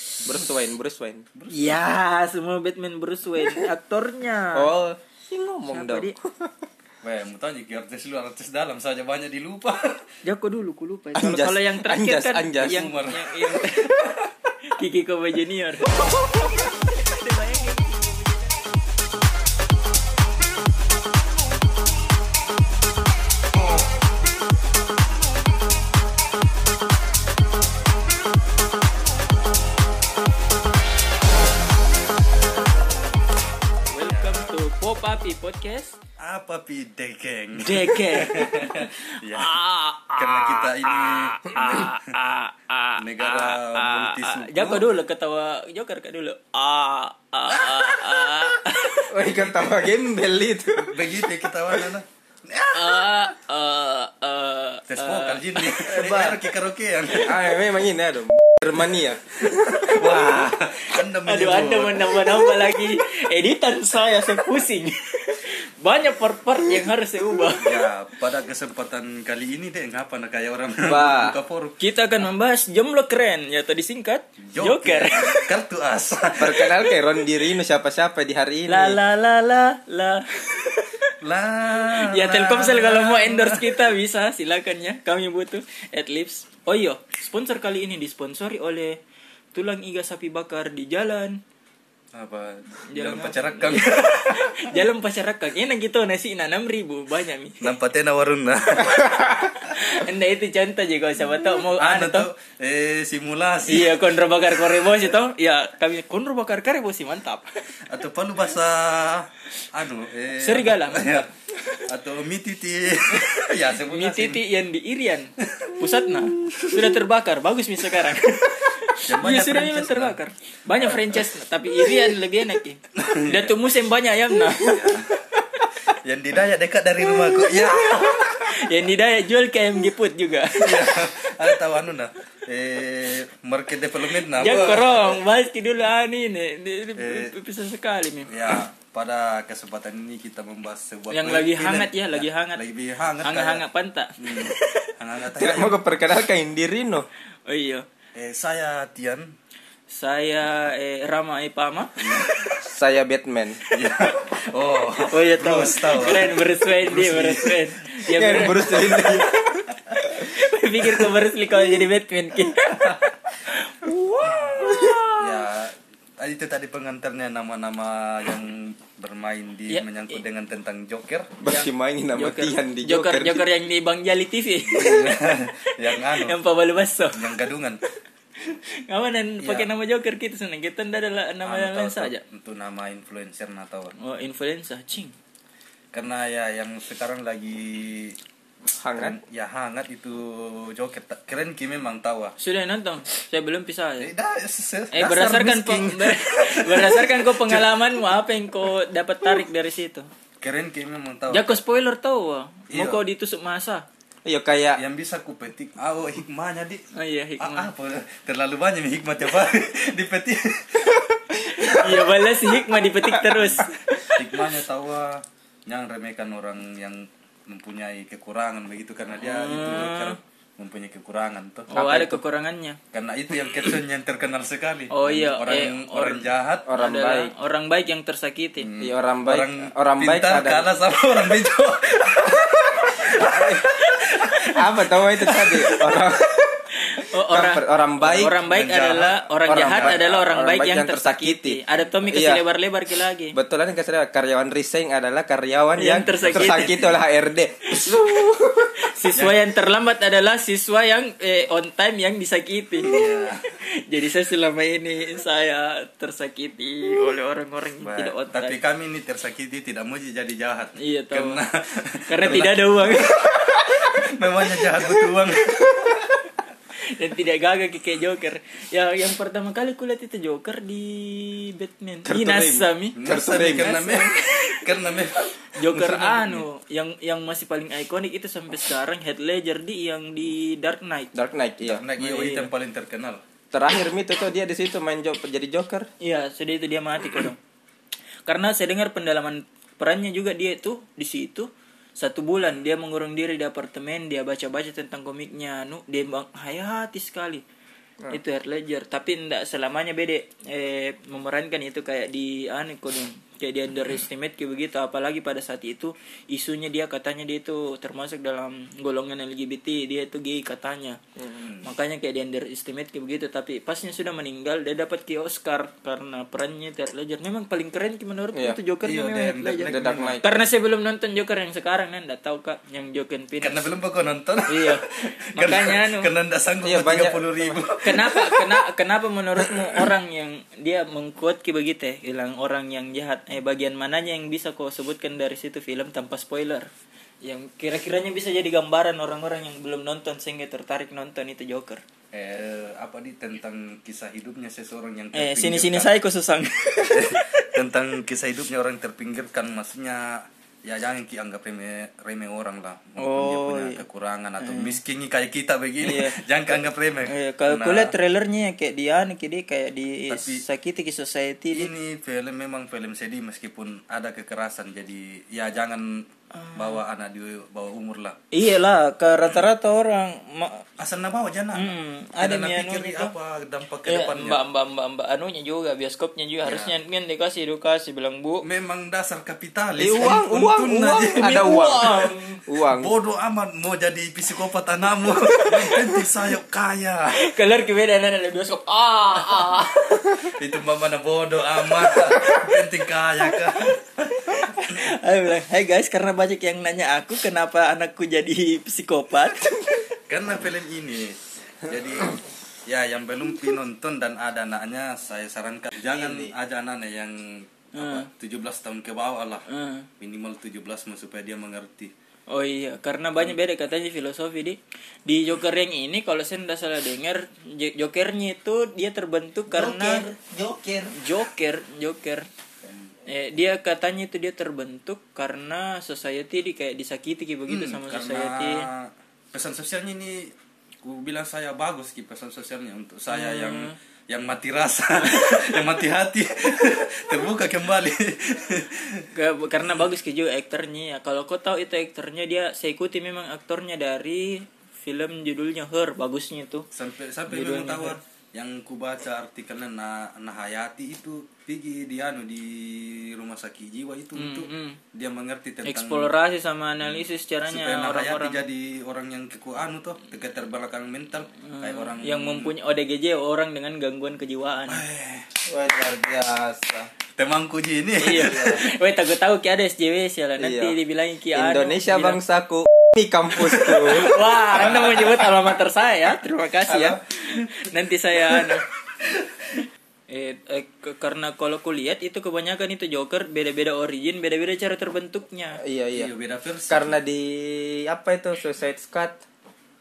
Bruce Wayne, Bruce Wayne. Ya, semua Batman Bruce Wayne aktornya. Oh, ya ngomong Siapa dong. dia? Weh, mau tanya ke artis luar, artis dalam saja banyak dilupa. Joko dulu, ku lupa. Kalau Anjas, kalau yang terakhir anjas, kan anjas. yang Umar. yang, yang Kiki Koba Junior. Welcome to Pop Api Podcast. Apa pide, geng? Deke. Ya. Ah, Karena kita ini negara multisuku. Ah, Joko dulu ketawa Joker kak dulu. Ah, ah, ah, ah, Oh, ikan tawa gembel itu. Begitu kita warna. nah. ah, ah, ah. Tes vokal jin nih. eh, Karaoke karaokean. Ah, memang ini ya. ada Germania. Wah, Anda Aduh, anda menyebut. menambah-nambah lagi editan saya saya pusing. Banyak part-part yang harus saya ubah. Ya, pada kesempatan kali ini deh ngapa nak kayak orang Wah. buka forum. Kita akan membahas jomblo keren ya tadi singkat Joker. Kartu as. Perkenalkan Ron Dirino siapa-siapa di hari ini. La la la la la. Lah. Ya lah, Telkomsel lah, kalau mau lah. endorse kita bisa silakan ya. Kami butuh Adlibs. Oh iya, sponsor kali ini disponsori oleh Tulang Iga Sapi Bakar di jalan apa Jalan jalan pacarakang Jalan Pasarakan. Enak gitu nasi na 6000 banyak mi. nampaknya nawarun nah Anda itu contoh je kalau siapa tahu mau anu anu tuh tahu. eh simulasi Iya, konro bakar korebo sih tahu. Ya, kami konro bakar korebo sih mantap. atau perlu bahasa anu eh Serigala. ya. atau mititi ya sebut Mi asin. titik yang di Irian pusatnya sudah terbakar. Bagus mi sekarang. Dan Iya banyak sudah memang franchise, terbakar. Banyak franchise tapi Irian lebih enak ya. Dan tuh musim banyak ayam nah. yang di Dayak dekat dari rumahku ya Yang di daya jual ke ayam giput juga. Ya. ada tahu anu nah eh market development nah Jangan apa? korong, bahas ki dulu ah ini nih. Di- di- Eh. Bisa sekali mi. ya pada kesempatan ini kita membahas sebuah Yang lagi film. hangat ya, lagi hangat. lagi hangat Hmm. Hangat-hangat pantak. hangat Tidak mau keperkenalkan Dirino. Oh iya. eh saya Tian Saya eh, Rama Ipama. Hmm. Saya Batman. Iya. oh Oh iya tahu. Bruce, tahu. Keren Bruce Wayne dia Bruce Wayne. Ya, Ya, Bruce. Bruce Lee. Pikir ke Bruce Lee kalau jadi Batman ki. ya tadi itu tadi pengantarnya nama-nama yang bermain di Ya. menyangkut dengan tentang Joker Bersimain nama Tian di Joker, Joker. Joker yang di Bang Jali Iya, TV. yang anu yang Pabalu Basso. yang gadungan Kamu dan pakai Iya. nama Joker kita senang. Kita ndak ada la- nama Anu yang lain tahu- saja. untuk nama influencer atau Oh, influencer, cing. karena ya yang sekarang lagi Hangat. Kan? keren, ya hangat itu Joker Ta- keren ki memang tawa Sudah nonton? Saya belum pisah. Ya. eh, dah, se- se- Eh dasar berdasarkan miskin. pe- ber- berdasarkan kau pengalamanmu apa yang kau dapat tarik dari situ? keren ki memang tawa Jago spoiler tahu wah. Mau Oh. Iya. kau ditusuk masa? Yo Iya, kayak yang bisa ku petik ah, oh, hikmahnya di Oh iya Ah, hikmah. apa terlalu banyak hikmah tiap hari dipetik Iya balas hikmah dipetik terus. hikmahnya tawa yang remehkan orang yang mempunyai kekurangan begitu karena dia itu Joker mempunyai kekurangan tuh Oh ada kekurangannya. karena itu yang caption yang terkenal sekali Oh iya, orang eh, orang Hmm. or- jahat orang Adalah baik. Orang baik yang tersakiti. Iya, orang baik. orang Orang baik pintar ada. kalah sama orang bejo Apa tahu itu tadi? Orang Oh, orang Orang- orang baik Orang baik dan jahat. adalah orang, Orang jahat baik- adalah orang, baik, yang, tersakiti. tersakiti. Ada Tommy kasih Iya. lebar-lebar ki lagi. Betul kan kata karyawan resign adalah karyawan Yang yang, tersakiti. tersakiti. oleh HRD. Siswa yang terlambat adalah siswa yang eh, on time yang disakiti. Jadi saya selama ini saya tersakiti oleh orang-orang yang tidak on time. tapi kami ini tersakiti tidak mau jadi jahat Iya tahu. karena Karena tidak ada uang memangnya jahat butuh uang dan tidak gagah kayak Joker. Ya yang pertama kali kulihat itu Joker di Batman. Di Tertulis. NASA mi. Ngerti, karena memang karena memang Joker anu yang yang masih paling ikonik itu sampai sekarang Heath Ledger di yang di Dark Knight. Dark Knight iya. karena Gio itu yang paling terkenal Terakhir Mito tuh dia di situ main job jadi Joker. Iya, sudah itu dia mati kodong. Karena saya dengar pendalaman perannya juga dia itu di situ satu bulan dia mengurung diri di apartemen dia baca-baca tentang komiknya nu dia bang hayati sekali itu Heath Ledger tapi enggak selamanya bede eh, memerankan itu kayak di anu kodong kayak di underestimate kayak begitu apalagi pada saat itu isunya dia katanya dia itu termasuk dalam golongan LGBT dia itu gay katanya makanya kayak di underestimate kayak begitu tapi pasnya sudah meninggal dia dapat ki Oscar karena perannya Heath Ledger memang paling keren ki menurutku Iya. itu Joker Iya, memang dan Heath Ledger. The Dark Knight. karena saya belum nonton Joker yang sekarang dan enggak tahu kak yang Joker Phoenix Karena belum pokok nonton. iya makanya karena, anu karena ndak sanggup Iya, tiga banyak. puluh ribu. kenapa kenapa kenapa menurutmu orang yang dia mengkuat ki begitu ya, bilang orang yang jahat eh bagian mananya yang bisa kau sebutkan dari situ film tanpa spoiler yang kira-kiranya bisa jadi gambaran orang-orang yang belum nonton sehingga tertarik nonton itu Joker Eh, apa di tentang kisah hidupnya seseorang yang eh sini-sini terpinggirkan. saya kususang tentang kisah hidupnya orang yang terpinggirkan maksudnya ya jangan ki anggap remeh remeh orang lah walaupun dia Oh, punya iya. kekurangan atau miskin kayak kita begini Iya. jangan ki anggap remeh eh, kalau Nah, kulihat trailernya kayak dia nih kayak dia kayak di Tapi- Iya. sakiti ki society dia- ini film memang film sedih meskipun ada kekerasan jadi ya jangan Ah. bawa anak di bawah umur lah iyalah ke rata-rata orang ma- asal nak bawa jana Hmm, ada Jangan nak yang pikir anu ni itu. apa dampak ke Iya, depannya Iya. mbak mbak mbak mbak anunya juga bioskopnya juga harusnya kan dikasih edukasi bilang bu memang dasar Eh, kapitalis uang, Un- uang, untun uang. aja. Ada uang. Uang. bodoh amat mau jadi psikopat anakmu yang penting sayap kaya Kelar ke beda dan ada bioskop. Ah, ah. itu mama mana bodoh amat Yang penting kaya kan Aku bilang, "Hai guys, karena banyak yang nanya aku kenapa anakku jadi psikopat." karena film ini jadi ya yang belum pi nonton dan ada anaknya saya sarankan jangan aja anaknya yang apa, Hmm. 17 tahun ke bawah lah Hmm. minimal 17 mah supaya dia mengerti Oh iya, karena banyak beda katanya filosofi di di Joker yang ini kalau saya tidak salah dengar J- Jokernya itu dia terbentuk karena Joker. Joker, Joker. Eh, dia katanya itu dia terbentuk karena society di kayak disakiti kayak begitu gitu sama society. Hmm, karena pesan sosialnya ini ku bilang saya bagus ki pesan sosialnya untuk saya Hmm. yang yang mati rasa yang mati hati terbuka kembali Ke- karena bagus ke juga aktornya ya. Kalau kau tahu itu aktornya dia saya ikuti memang aktornya dari film judulnya Her bagusnya itu. sampai sampai Judulnya memang tawar yang ku baca artikelnya nah Nahayati itu pergi di anu di rumah sakit jiwa itu untuk hmm. dia mengerti tentang Eksplorasi sama analisis supaya caranya Nahayati orang-orang jadi orang yang keku anu tuh keterbelakang mental kayak Hmm. orang yang mempunyai ODGJ orang dengan gangguan kejiwaan. Wah, luar biasa. temanku Ji ini iya. Weh takut tahu ki ada SJW sialan ya nanti Iya. dibilangin ki anu, Indonesia bilang- bangsaku di kampusku. Wah, Anda mau nyebut alamater saya ya. Terima kasih ya. Nanti saya anu. Eh, eh, ke- karena kalau kulihat itu kebanyakan itu Joker beda-beda origin, beda-beda cara terbentuknya. iya, iya. Iya, beda versi Karena di apa itu Suicide Squad